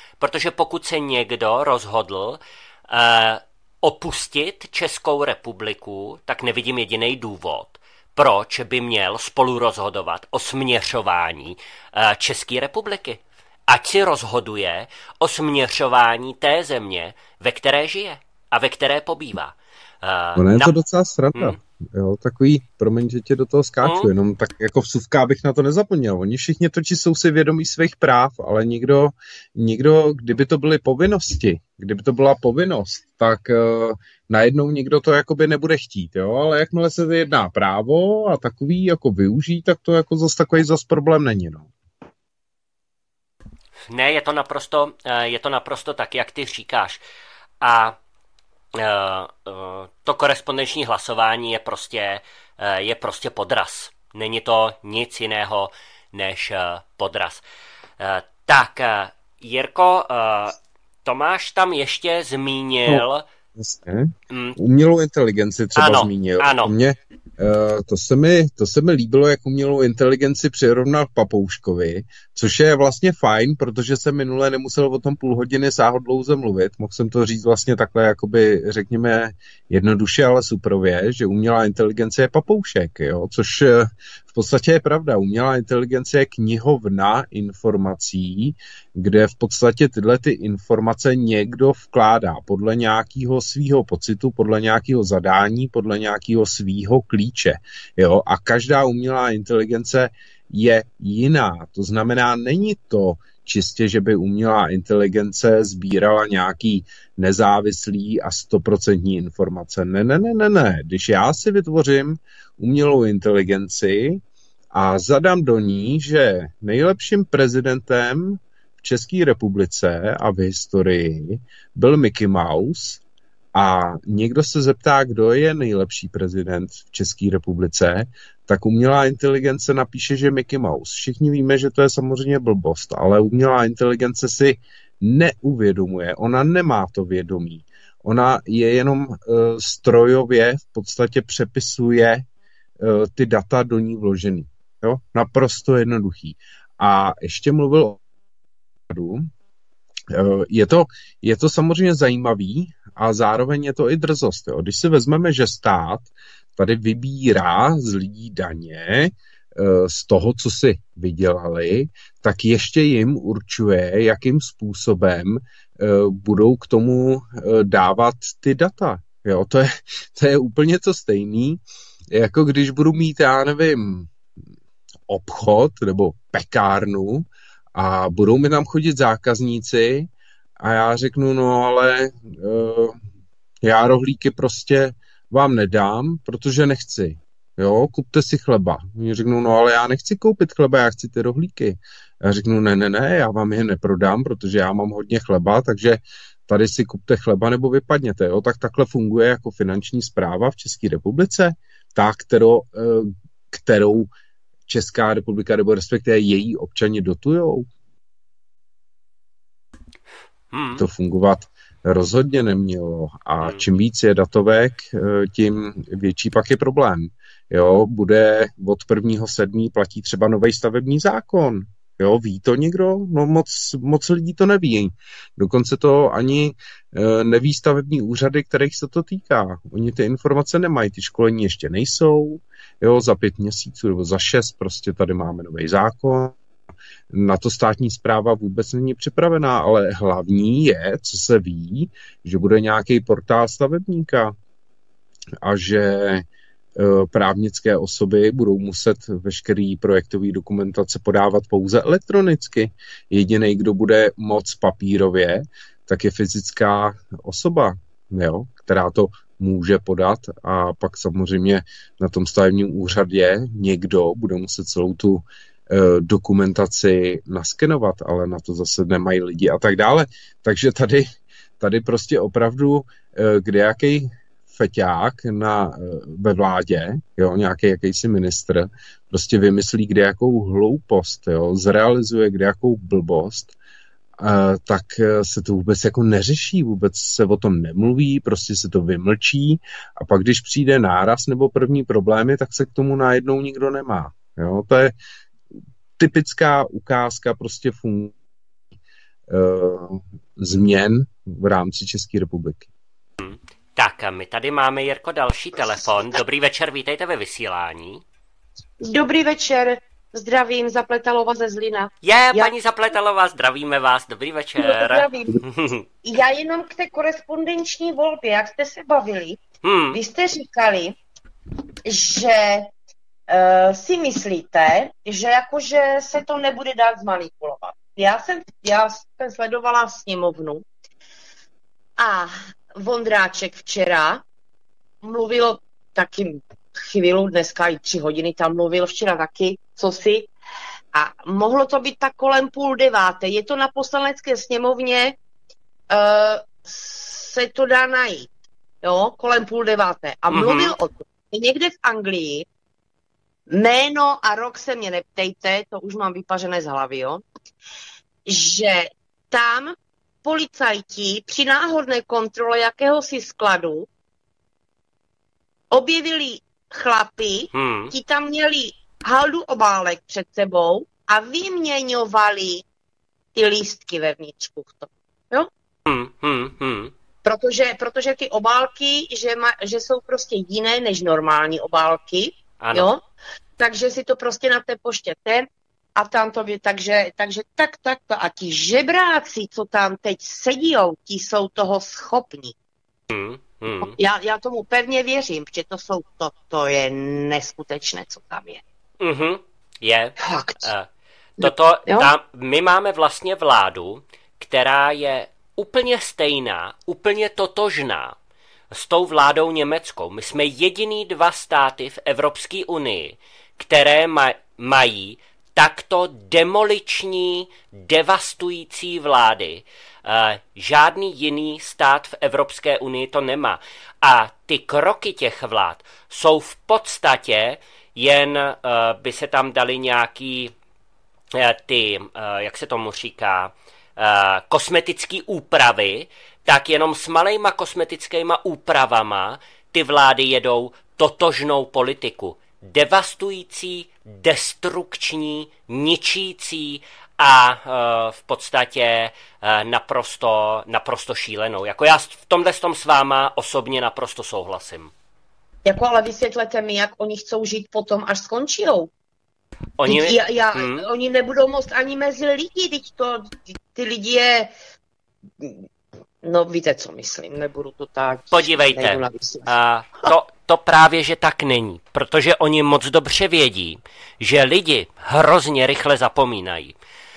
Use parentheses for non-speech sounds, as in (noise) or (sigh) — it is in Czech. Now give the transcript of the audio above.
Protože pokud se někdo rozhodl opustit Českou republiku, tak nevidím jediný důvod, proč by měl spolu rozhodovat o směřování eh, České republiky. Ať si rozhoduje o směřování té země, ve které žije a ve které pobývá. Uh, ono je na... to docela sranda. Hmm. Jo, takový, promiň, že tě do toho skáču, hmm. jenom tak jako vsuvka, bych na to nezapomněl. Oni všichni točí jsou si vědomí svých práv, ale nikdo, nikdo, kdyby to byly povinnosti, kdyby to byla povinnost, tak uh, najednou nikdo to jakoby nebude chtít, jo, ale jakmile se jedná právo a takový jako využít, tak to jako zase takový zase problém není, no. Ne, je to naprosto, eh, je to naprosto tak, jak ty říkáš. A to korespondenční hlasování je prostě, eh, je prostě podraz. Není to nic jiného než podraz. Tak, Jirko, Tomáš tam ještě zmínil... No, jasně. Mm. Umělou inteligenci třeba ano, zmínil. Ano. Mě, Eh, to se, mi, to se mi líbilo, jak umělou inteligenci přirovnal Papouškovi, což je vlastně fajn, protože jsem minule nemusel o tom půl hodiny sáhodlouze mluvit. Mohl jsem to říct vlastně takhle, jakoby řekněme jednoduše, ale suprově, že umělá inteligence je papoušek, jo? což eh, v podstatě je pravda. Umělá inteligence je knihovna informací, kde v podstatě tyhle ty informace někdo vkládá podle nějakého svého pocitu, podle nějakého zadání, podle nějakého svého klíče. Jo? A každá umělá inteligence je jiná. To znamená, není to čistě, že by umělá inteligence sbírala nějaký nezávislý a stoprocentní informace. Ne, ne, ne, ne, ne. Když já si vytvořím umělou inteligenci a zadám do ní, že nejlepším prezidentem v České republice a v historii byl Mickey Mouse a někdo se zeptá, kdo je nejlepší prezident v České republice, tak umělá inteligence napíše, že Mickey Mouse. Všichni víme, že to je samozřejmě blbost, ale umělá inteligence si neuvědomuje, ona nemá to vědomí. Ona je jenom uh, strojově v podstatě přepisuje ty data do ní vložený. Jo? Naprosto jednoduchý. A ještě mluvil o je to, je to samozřejmě zajímavý a zároveň je to i drzost. Jo. Když si vezmeme, že stát tady vybírá z lidí daně eh, z toho, co si vydělali, tak ještě jim určuje, jakým způsobem eh, budou k tomu eh, dávat ty data. Jo, to, je, to je úplně to stejný, jako když budu mít, já nevím, obchod nebo pekárnu a budou mi tam chodit zákazníci a já řeknu, no ale uh, já rohlíky prostě vám nedám, protože nechci. Jo, kupte si chleba. Oni řeknou, no ale já nechci koupit chleba, já chci ty rohlíky. Já řeknu, ne, ne, ne, já vám je neprodám, protože já mám hodně chleba, takže tady si kupte chleba nebo vypadněte. Jo? Tak takhle funguje jako finanční zpráva v České republice, ta, kterou, eh, kterou Česká republika nebo respektive její občani dotujou. Hmm. To fungovat rozhodně nemělo. A hmm. čím víc je datovek, eh, tím větší pak je problém. Jo, bude od prvního sedmí platí třeba nový stavební zákon. Jo, ví to někdo? No moc, moc lidí to neví. Dokonce to ani e, neví stavební úřady, kterých se to týká. Oni ty informace nemají, ty školení ještě nejsou. Jo, za pět měsíců nebo za šest prostě tady máme nový zákon. Na to státní zpráva vůbec není připravená, ale hlavní je, co se ví, že bude nějaký portál stavebníka a že právnické osoby budou muset veškerý projektový dokumentace podávat pouze elektronicky. Jediný, kdo bude moc papírově, tak je fyzická osoba, jo, která to může podat a pak samozřejmě na tom stavebním úřadě někdo bude muset celou tu eh, dokumentaci naskenovat, ale na to zase nemají lidi a tak dále. Takže tady, tady prostě opravdu eh, kde jaký feťák na, eh, ve vládě, jo, nějaký jakýsi ministr, prostě vymyslí kde jakou hloupost, jo, zrealizuje kde jakou blbost, Uh, tak eh, se to vůbec jako neřeší, vůbec se o tom nemluví, prostě se to vymlčí a pak, když přijde náraz nebo první problémy, tak se k tomu najednou nikdo nemá. Jo? To je typická ukázka prostě fun- změn v rámci České republiky. Tak, my tady máme, Jirko, další telefon. Dobrý večer, vítejte ve vysílání. Dobrý večer, zdravím, Zapletalova ze Zlina. Je, Já... paní Zapletalova, zdravíme vás, dobrý večer. (laughs) Zdravím. (laughs) Já jenom k té korespondenční volbě, jak jste se bavili, hmm. vy jste říkali, že uh, si myslíte, že jakože se to nebude dát zmanipulovat. Já jsem, já jsem sledovala sněmovnu a Vondráček včera mluvil taky chvíli, dneska i tři hodiny tam mluvil, včera taky, co si. A mohlo to být tak kolem půl deváté. Je to na poslanecké sněmovně, uh, se to dá najít, jo, kolem půl deváté. A mhm. mluvil mm-hmm. o tom, někde v Anglii, jméno a rok se mě neptejte, to už mám vypažené z hlavy, jo, že tam policajti při náhodné kontrole jakéhosi skladu objevili chlapy, hmm. ti tam měli haldu obálek před sebou a vyměňovali ty lístky vevnitřku. Jo? Hmm, hmm, hmm. Protože, protože ty obálky, že, ma, že jsou prostě jiné než normální obálky, ano. jo? takže si to prostě na té poště ten a tam to by, takže, takže tak, tak to. A ti žebráci, co tam teď sedí, ti jsou toho schopní. Hmm, hmm. Já, já tomu pevně věřím, že to jsou, to, to je neskutečné, co tam je. Mm-hmm, je. Fakt. Uh, toto, tam, my máme vlastně vládu, která je úplně stejná, úplně totožná s tou vládou německou. My jsme jediný dva státy v Evropské unii, které maj, mají takto demoliční, devastující vlády. Eh, žádný jiný stát v Evropské unii to nemá. A ty kroky těch vlád jsou v podstatě jen, eh, by se tam dali nějaký eh, ty, jak se tomu říká, kosmetické úpravy, tak jenom s malejma kosmetickýma úpravama ty vlády jedou totožnou politiku devastující, destrukční, ničící a uh, v podstatě uh, naprosto, naprosto šílenou. Jako já v tomhle tom s váma osobně naprosto souhlasím. Jako ale vysvětlete mi, jak oni chcou žít potom, až skončí. Oni, já, já, hmm. oni nebudou moct ani mezi lidi, teď to, ty lidi je No víte, co myslím, nebudu to tak... Podívejte, a to, to právě, že tak není, protože oni moc dobře vědí, že lidi hrozně rychle zapomínají.